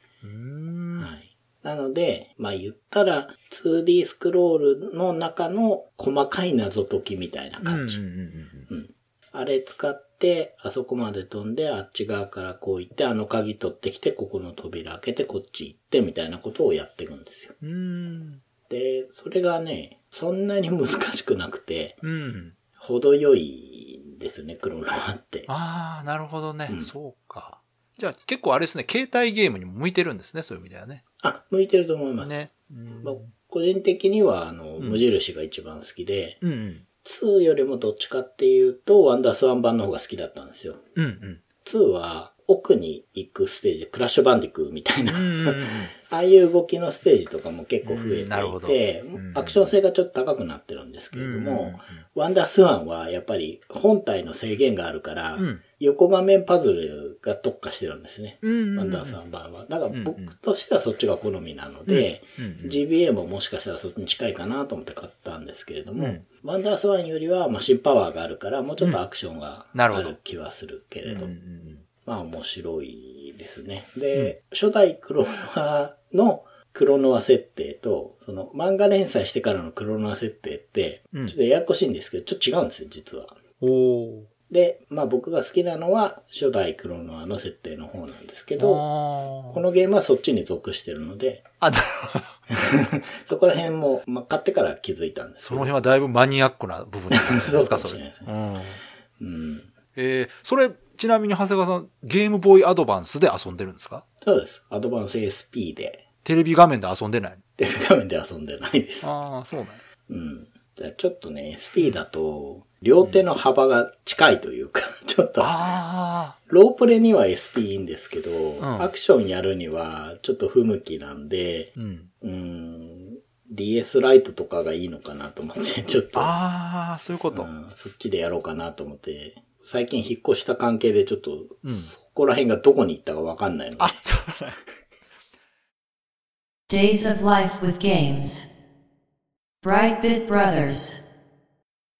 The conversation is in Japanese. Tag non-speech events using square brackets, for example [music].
うーん。はい。なので、まあ言ったら 2D スクロールの中の細かい謎解きみたいなうんうんうん感じ。うんあれ使って、あそこまで飛んで、あっち側からこう行って、あの鍵取ってきて、ここの扉開けて、こっち行って、みたいなことをやっていくんですよ。うーん。で、それがね、そんなに難しくなくて、うん。程よいですね、クロノアって。ああ、なるほどね、うんそうか。じゃあ結構あれですね、携帯ゲームにも向いてるんですね、そういう意味ではね。あ、向いてると思います。ね。うんまあ個人的には、あの、ん無印が一番好きで、うん。 2よりもどっちかっていうと、ワンダースワン版の方が好きだったんですよ。うんうん。 2は、奥に行くステージ、クラッシュバンディクーみたいな、うんうんうん。ああいう動きのステージとかも結構増えうんなるほどていて、うんアクション性がちょっと高くなってるんですけれども、ワンダースワンはやっぱり本体の制限があるから、うん横画面パズルが特化してるんですね。うんうん。ワンダースワン版は。だかうらんうん僕としてはそっちが好みなので、うんうん、 GBA ももしかしたらそっちに近いかなと思って買ったんですけれども、うんワンダースワンよりはマシンパワーがあるから、もうちょっとアクションがうんなあるほどる気はするけうれんうど、んまあ面白いですね。で、初代クロノアのクロノア設定と、その漫画連載してからのクロノア設定って、うんちょっとややこしいんですけど、ちょっと違うんですよ、実は。うん。おーで、まあ僕が好きなのは初代クロノアの設定の方なんですけど、あこーのゲームはそっちに属してるので、あ、だ [laughs] そこら辺も、まあ、買ってから気づいたんですそけのど。辺はだいぶマニアックな部分なんじゃないですか、そ [laughs] そうかれもしれないです。うんうん。えーそれ、ちなみに長谷川さん、ゲームボーイアドバンスで遊んでるんですかそうです。アドバンス SP で、テレビ画面で遊んでないテレビ画面で遊んでないです。ああ、そうなんやうん。じゃあちょっとね、SP だと、両手の幅が近いというか、 [laughs] ちょっと、あロープレには SP いいんですけど、んアクションやるにはちょっと不向きなんで、あ。うん。うん、DS ライトとかがいいのかなと思って、 [laughs] ちょっと、ああ、そういうこと。うんそっちでやろうかなと思って、最近引っ越した関係でちょっと、うん。そこら辺がどこに行ったかわかんないので、あ、そう [laughs] なんや Days of Life with Games. Brightbit Brothers.